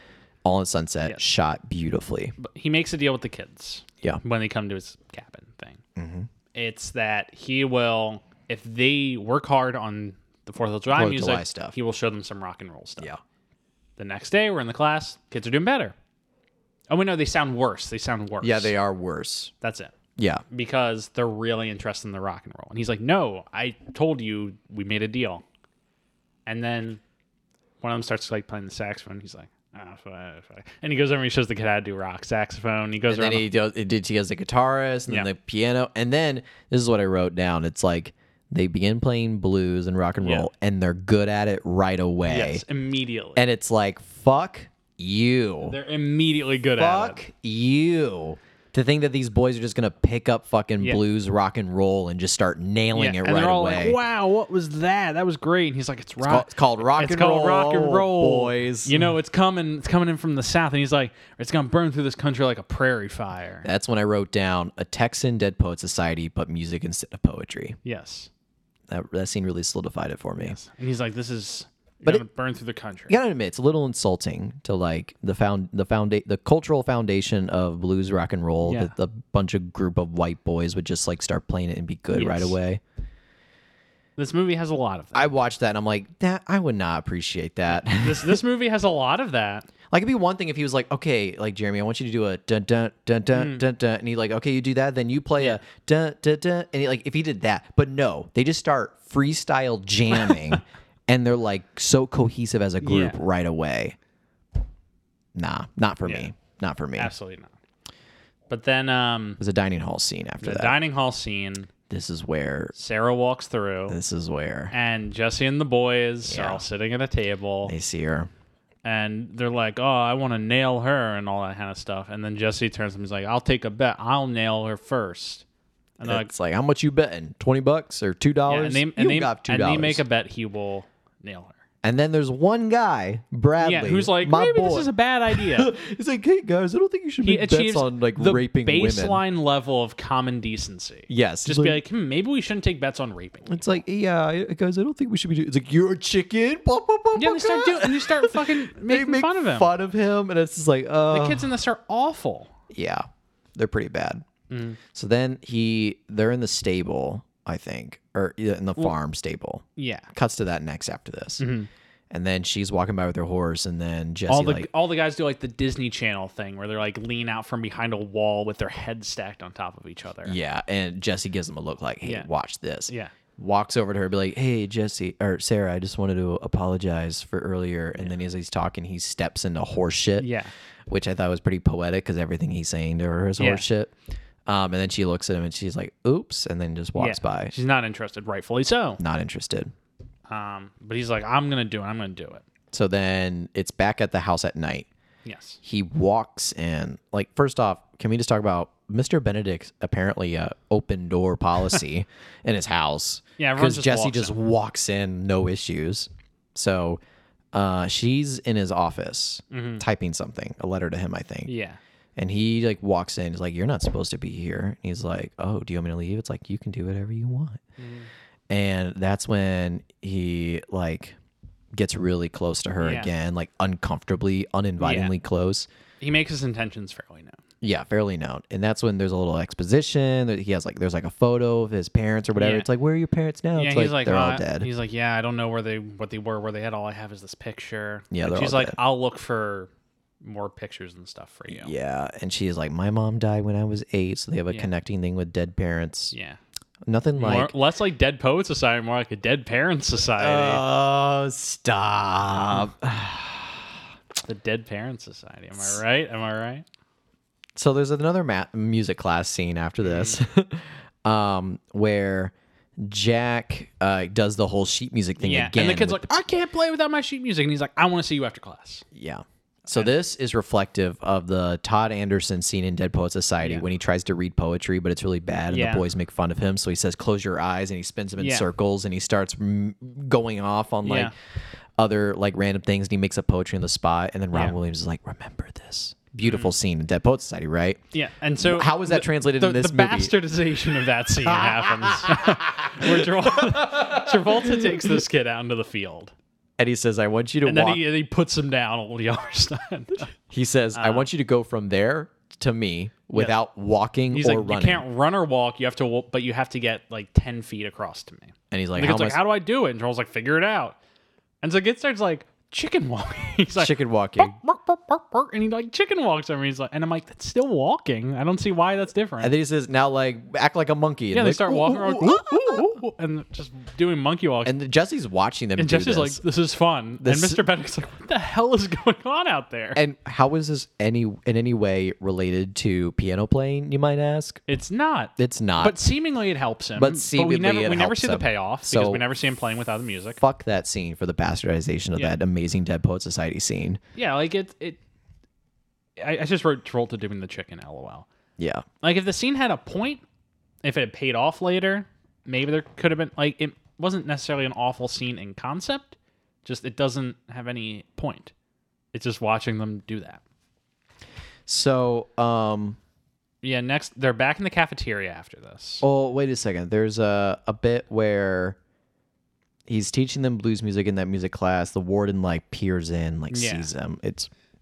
all in sunset, Yes. shot beautifully. But he makes a deal with the kids. Yeah. when they come to his cabin thing. Mm-hmm. It's that he will, if they work hard on the Fourth of July Fourth of music, July stuff. he will show them some rock and roll stuff. Yeah. The next day, we're in the class. Kids are doing better. Oh, we know they sound worse. They sound worse. Yeah, they are worse. That's it. Yeah. Because they're really interested in the rock and roll. And he's like, "No, I told you we made a deal." And then one of them starts like playing the saxophone. He's like, "Ah, fuck, fuck." and he goes over and he shows the kid how to do rock saxophone. He goes And then around. the- he does, it did, he has the guitarist and then Yeah. the piano. And then this is what I wrote down. It's like they begin playing blues and rock and Yeah. roll and they're good at it right away. yes, immediately. And it's like, fuck you. They're immediately good at it. Fuck you. To think that these boys are just gonna pick up fucking Yeah. blues, rock and roll, and just start nailing it and right they're all away. like, "Wow, what was that? That was great." And he's like, "It's called- rock. it's called rock It's and called rock and roll, roll, boys." You know, it's coming. It's coming in from the south." And he's like, "It's gonna burn through this country like a prairie fire." That's when I wrote down a Texan Dead Poet Society, but music instead of poetry. Yes. That that scene really solidified it for me. And he's like, "This is But gonna burn through the country." You gotta admit, it's a little insulting to like the found the founda- the cultural foundation of blues rock and roll Yeah. that a bunch of group of white boys would just like start playing it and be good right Yes. away. This movie has a lot of that. I watched that and I'm like, that I would not appreciate that. this this movie has a lot of that. like it'd be one thing if he was like, okay, like Jeremy, I want you to do a dun dun dun Mm. dun dun dun, and he like, okay, you do that, then you play a dun dun dun, and he, like if he did that, but no, they just start freestyle jamming, and they're like so cohesive as a group Yeah. right away. Nah, not for Yeah. me, not for me. It Absolutely not. But then um was a dining hall scene after the that. dining hall scene, this is where. Sarah walks through This is where and Jesse and the boys are Yeah. all sitting at a table they see her. and they're like, "Oh, I want to nail her" and all that kind of stuff. And then Jesse turns to him and he's like, "I'll take a bet. I'll nail her first. And they're like, It's like, how much you betting? Twenty bucks or two yeah, dollars? and they, you and, they, got two and they dollars. make a bet he will nail her. And then there's one guy, Bradley, Yeah, who's like, my maybe boy. this is a bad idea. He's like, hey guys, I don't think you should He make achieves bets on like the raping baseline women. level of common decency. Yes, just be like, hmm, maybe we shouldn't take bets on raping. it's like, yeah, I- guys, I don't think we should be doing. It's like you're a chicken. Blah, blah, blah, Yeah, blah, they start blah. doing, and they start fucking They making make fun of him. Fun of him, and it's just like, uh, The kids in this are awful. yeah, they're pretty bad. Mm. So then he, they're in the stable, I think, or yeah, in the farm stable. Yeah, Cuts to that next after this, and then she's walking by with her horse, and then Jesse Mm-hmm. all the like all the guys do like the Disney Channel thing where they're like lean out from behind a wall with their heads stacked on top of each other. Yeah, and Jesse gives him a look like, "Hey, Yeah. watch this." Yeah. Walks over to her, be like, "Hey, Jesse or Sarah, I just wanted to apologize for earlier." And then as he's talking, he steps into horse shit. Yeah. which I thought was pretty poetic because everything he's saying to her is Yeah. horse shit. Um, and then she looks at him and she's like, "Oops," and then just walks Yeah. by, She's not interested, rightfully so. not interested. Um, but he's like, I'm gonna do it. I'm gonna do it. So then it's back at the house at night. Yes. He walks in. Like, first off, can we just talk about Mr. Benedict's apparently uh, open door policy in his house? Yeah, everyone because just Jesse walks just walks in, no issues. So uh, she's in his office typing something, a letter to him, I think. Mm-hmm. Yeah. And he like walks in. He's like, "You're not supposed to be here." And he's like, "Oh, do you want me to leave?" It's like you can do whatever you want. Mm-hmm. And that's when he like gets really close to her Yeah. again, like uncomfortably, uninvitingly close. He makes his intentions fairly known. Yeah, fairly known. And that's when there's a little exposition. that He has like there's like a photo of his parents or whatever. Yeah. It's like, "Where are your parents now?" yeah, it's he's like, they're "Uh," all dead. He's like, yeah, I don't know where they what they were, where they had. All I have is this picture. Yeah, And they're she's all like, dead. I'll look for more pictures and stuff for you. Yeah, and she's like, "My mom died when I was eight, so they have a connecting thing with dead parents. Yeah. Nothing like More, less like Dead Poet Society, more like a Dead Parents Society. Oh, stop. the Dead Parents Society. Am I right? Am I right? so there's another ma- music class scene after this Mm-hmm. um, where Jack uh, does the whole sheet music thing Yeah. again. and the kid's with- like, I can't play without my sheet music. And he's like, I want to see you after class. yeah. So this is reflective of the Todd Anderson scene in Dead Poet Society when he tries to read poetry, but it's really bad, and Yeah. the boys make fun of him. So he says, "Close your eyes," and he spins them in Yeah. circles, and he starts m- going off on like Yeah. other like random things, and he makes up poetry on the spot. And then Ron Yeah. Mm. Williams is like, "Remember this beautiful scene in Dead Poet Society, right?" Yeah. And so How was that translated the, in this the movie? bastardization of that scene happens. Where Travolta, Travolta takes this kid out into the field. And he says, "I want you to And then walk." he, he puts him down a little yard He says, uh, "I want you to go from there to me without walking He's or like, running." you can't run or walk. You have to, wa- but you have to get like ten feet across to me. And he's like, And the "How kid's like, much how do I do it? And Charles like, figure it out. And so the kid starts like chicken walking. He's like, chicken walking?" "Bark, bark, bark, bark," and he like chicken walks over. and He's like, and I'm like, that's still walking. I don't see why that's different. And then he says, "Now like act like a monkey." And yeah, they like, start "Ooh, walking ooh, around, ooh, ooh." "Ooh, ooh, ooh," and just doing monkey walks. And, And Jesse's watching them. do Jesse's this. like, this is fun. This- and Mr. Bennett's like, what the hell is going on out there? "And how is this any in any way related to piano playing?" You might ask. it's not. It's not. But seemingly it helps him. But we seemingly never, it we never helps see the him. payoff So- because we never see him playing without the music. Fuck that scene for the bastardization of Yeah. that amazing Dead Poet Society scene. Yeah, like it. It. I, I just wrote Travolta doing the chicken. LOL. Yeah. Like if the scene had a point, if it had paid off later, maybe there could have been like it wasn't necessarily an awful scene in concept, just it doesn't have any point. It's just watching them do that. So, um, Yeah, next they're back in the cafeteria after this. oh, wait a second. There's a, a bit where he's teaching them blues music in that music class. The warden like peers in, like Yeah. sees them. It's